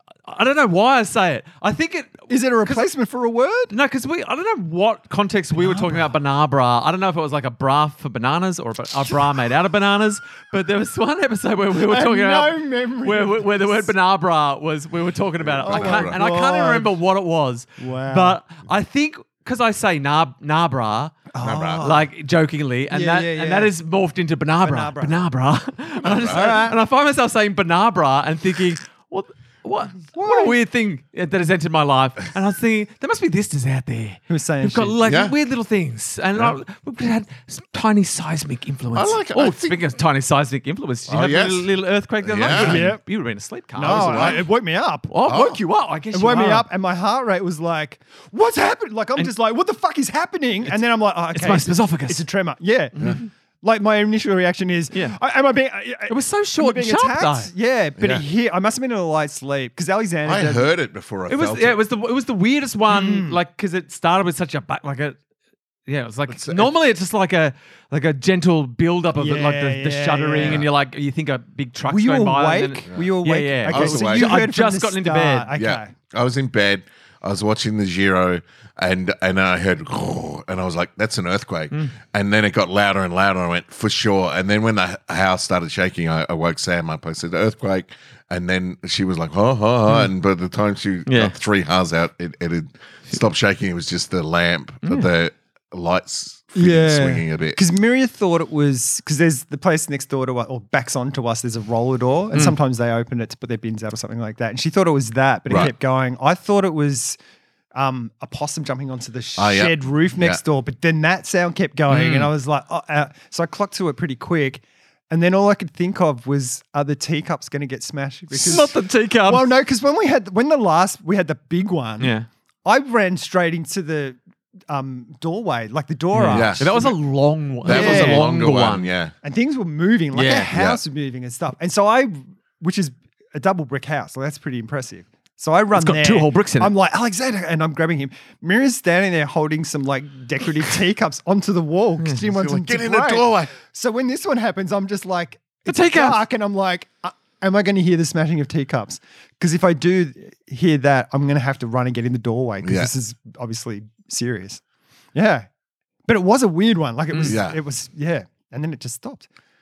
I don't know why I say it. I think it Is it a replacement for a word? No, because we, I don't know what context we were talking about banana bra. I don't know if it was like a bra for bananas or a, ba- a bra made out of bananas, but there was one episode where we were I have talking no about memory where, of where, where the word banana bra was, we were talking about it. I Oh can't, my and I can't even God. remember what it was. Wow. But I think because I say na, na bra, Nah, bruh. like jokingly, and Oh. Yeah, that yeah, and yeah. that is morphed into banabra, Banabra. banabra, and I just Alright. and I find myself saying banabra and thinking, what, what, what a Why? weird thing that has entered my life, and I was thinking there must be listeners out there Who's saying who've got shit. like Yeah. weird little things, and I, we've had some tiny seismic influence. I like- Oh, I think- speaking of tiny seismic influence, did you Oh, have yes. a little, little earthquake the other Yeah. night? You Yeah. would've been- You would have been asleep, Carl. No, was awake. I- it woke me up. Oh, it woke you up. I guess It you woke me are. up, and my heart rate was like, "What's happened?" Like I'm just like, "What the fuck is happening?" And then I'm like, oh, okay, my a- esophagus." Mm-hmm. It's a tremor." Yeah. Like my initial reaction is, Yeah. I, am I being? I, It was so short and being sharp, attacked? though. Yeah, but Yeah. here I must have been in a light sleep because Alexander. I does- heard it before I It was felt yeah, it was the it was the weirdest Hmm. one, like because it started with such a ba- like a yeah, it was like normally it's just like a like a gentle build up of it, like the, Yeah, the yeah, shuddering, yeah. and you're like you think a big truck's Were you going by. and awake? then it- Were you Yeah, awake? yeah. I Okay, was so awake. you I heard from just the gotten into start. bed. Okay. Yeah. I was in bed. I was watching the Giro and and I heard and I was like, that's an earthquake. And then it got louder and louder. I went, for sure. And then when the h- house started shaking, I, I woke Sam up. I said, earthquake. And then she was like, oh, oh, oh. And by the time she Yeah. got three hours out, it, it had stopped shaking. It was just the lamp, the lights fitting- swinging a bit. Because Miria thought it was because there's the place next door to us or backs onto us. There's a roller door, Mm. and sometimes they open it to put their bins out or something like that. And she thought it was that, but it Right. kept going. I thought it was um, a possum jumping onto the Oh, yeah. shed roof next Yeah. door, but then that sound kept going, Mm. and I was like, oh, uh, so I clocked to it pretty quick. And then all I could think of was, are the teacups going to get smashed? Because Not the teacup. well, no, because when we had when the last we had the big one, yeah. I ran straight into the um, doorway, like the door arch. Mm. Yeah. Yeah, that was a long one. that was Yeah. a longer one. Yeah. and things were moving like Yeah. our house was moving and stuff. And so I, which is a double brick house, so that's pretty impressive. So I run. It's got there. two whole bricks in it. I'm like Alexander, and I'm grabbing him. Mira's standing there holding some like decorative teacups onto the wall because Hmm. she wants them Get to in the break. doorway. So when this one happens, I'm just like it's teacups. dark, and I'm like, uh, am I going to hear the smashing of teacups? Because if I do hear that, I'm going to have to run and get in the doorway because Yeah. this is obviously serious. Yeah, but it was a weird one. Like it was. Yeah. It was. Yeah. And then it just stopped. And